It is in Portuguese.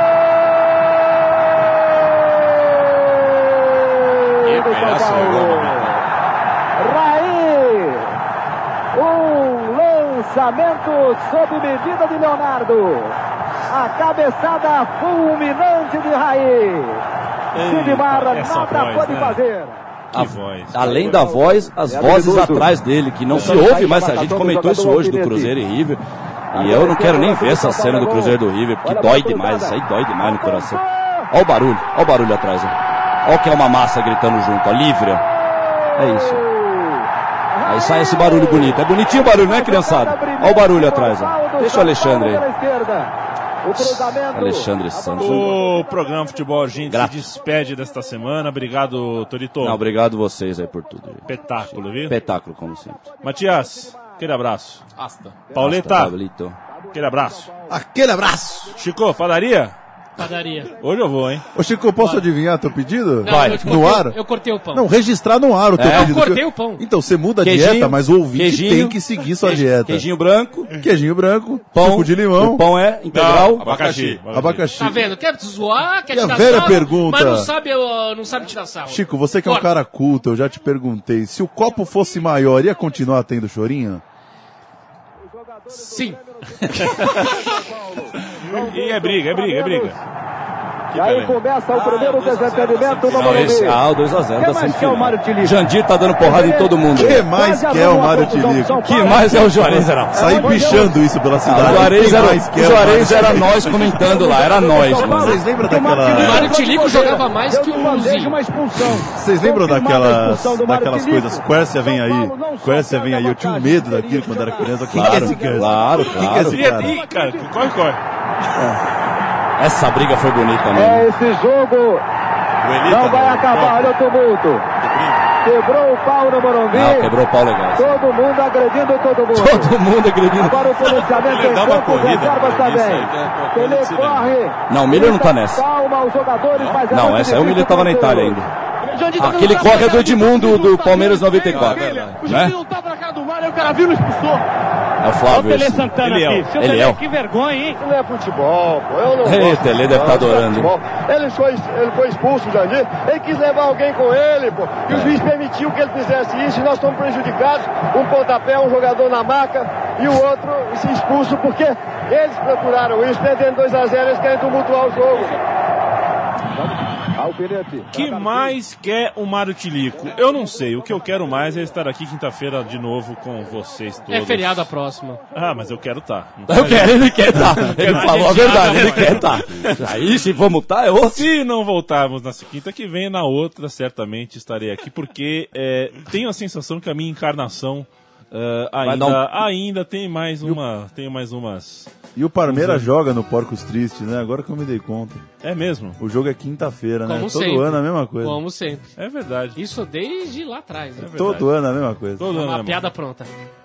do São Paulo. Raí. Um lançamento sob medida de Leonardo. A cabeçada fulminante de Raí. Sidmar nada essa voz, pode né? fazer. A- Além da voz, as É vozes habilidoso. atrás dele, que não Eu se só não ouve saí mais. da A gente marcação do comentou isso jogador hoje do alfinete. Cruzeiro e River. E eu não quero nem ver essa cena do Cruzeiro do River, porque dói demais. Isso aí dói demais no coração. Olha o barulho, olha o barulho atrás. Olha o que é uma massa gritando junto, ó, livre. ó. É isso. Aí sai esse barulho bonito. É bonitinho o barulho, não é, criançada? Olha o barulho atrás. ó. Deixa o Alexandre aí. Alexandre Santos. O programa Futebol Argentino se despede desta semana. Obrigado, Torito. Não, obrigado vocês aí por tudo. Espetáculo, viu? Espetáculo, como sempre. Matias, aquele abraço. Asta. Pauleta, Hasta, Pablito. aquele abraço. Aquele abraço. Chico, padaria? Padaria. Hoje eu vou, hein? Ô, Chico, posso adivinhar teu pedido? Não, eu te No cortei- ar? Eu cortei o pão. Não, registrar no ar o teu É. pedido. Eu cortei o pão. Então, você muda a Queijinho, dieta, mas o ouvinte queijinho, tem que seguir sua queijo- dieta. queijinho branco. Queijinho branco. Pão. Suco de limão. O pão é integral. Não, abacaxi. Abacaxi. Tá vendo? Quer te zoar, quer E a te dar velha sarro, pergunta? mas não sabe, ó, não sabe tirar sarro. Chico, você que é um Corta. cara culto, eu já te perguntei. Se o copo fosse maior, ia continuar tendo chorinho? Sim. E é briga, é briga, é briga. E aí começa o Ah, primeiro é desentendimento no Não, esse, Morumbi. ah, o 2x0 da Quem mais quer o Mário semifinal. Jandir tá dando porrada em todo mundo. Que mais que é o Mário Tilico? Que mais é o Juarez era? Sair pichando isso pela cidade. o Juarez Que era, mais que é o Juarez Mário era Tilico? nós comentando lá, era nós. mano. Vocês lembram daquela... Mário Tilico jogava mais que o Bandeja, Luzinho. uma expulsão. Vocês lembram Confirmada a daquelas, expulsão do Mário daquelas Tilico. coisas? Quércia vem aí, Quércia vem aí. Eu tinha um medo daquilo quando era criança. Quem que é esse cara? Claro, Quem que é claro. esse cara? Ih, cara, corre, corre. Essa briga foi bonita mesmo. É esse jogo. Não vai acabar, olha o tumulto. Quebrou o pau no Morumbi. é Não, é quebrou o pau legal. Todo mundo agredindo todo mundo. Todo mundo agredindo. Agora o policiamento em Ele dá uma campo, os corrida, reservas cara, isso também. aí, né? Pelé corre. Não, o Miller não tá nessa. Calma aos jogadores, mas é Não, muito essa aí o Milho difícil tava na pra Itália você. ainda. tá Aquele corre é do Edmundo do Palmeiras 94. Né? O cara viu e expulsou. É o Olha o Flávio. Tele esse. Santana aqui. Seu Ele é Tele, o. que vergonha, hein? Isso não é futebol, pô. Eu não Ei, gosto Tele de deve tá futebol, adorando, futebol. Ele foi, ele foi expulso, o Jandir. Ele quis levar alguém com ele, pô. E o juiz permitiu que ele fizesse isso e nós somos prejudicados. Um pontapé, um jogador na marca e o outro se expulso porque eles procuraram isso. Perdendo 2 a 0 eles querem tumultuar o jogo. Alpinete. que mais quer o Mário Tilico? Eu não sei. O que eu quero mais é estar aqui quinta-feira de novo com vocês todos. É feriado a próxima. Ah, mas eu quero estar. Eu quero, ele quer tá. né? Ele falou a verdade, ele quer tá. Aí, se for multar, é outro. Se não voltarmos na quinta que vem, na outra, certamente estarei aqui, porque é, tenho a sensação que a minha encarnação é, ainda, dar ainda tem mais uma. Tem mais umas. E o Parmeira Vamos ver. joga no Porcos Tristes, né? Agora que eu me dei conta. É mesmo? O jogo é quinta-feira, né? Como Todo sempre. ano é a mesma coisa. Como sempre. É verdade. né, Isso desde lá atrás. Né? Todo ano é a mesma coisa. Uma piada pronta.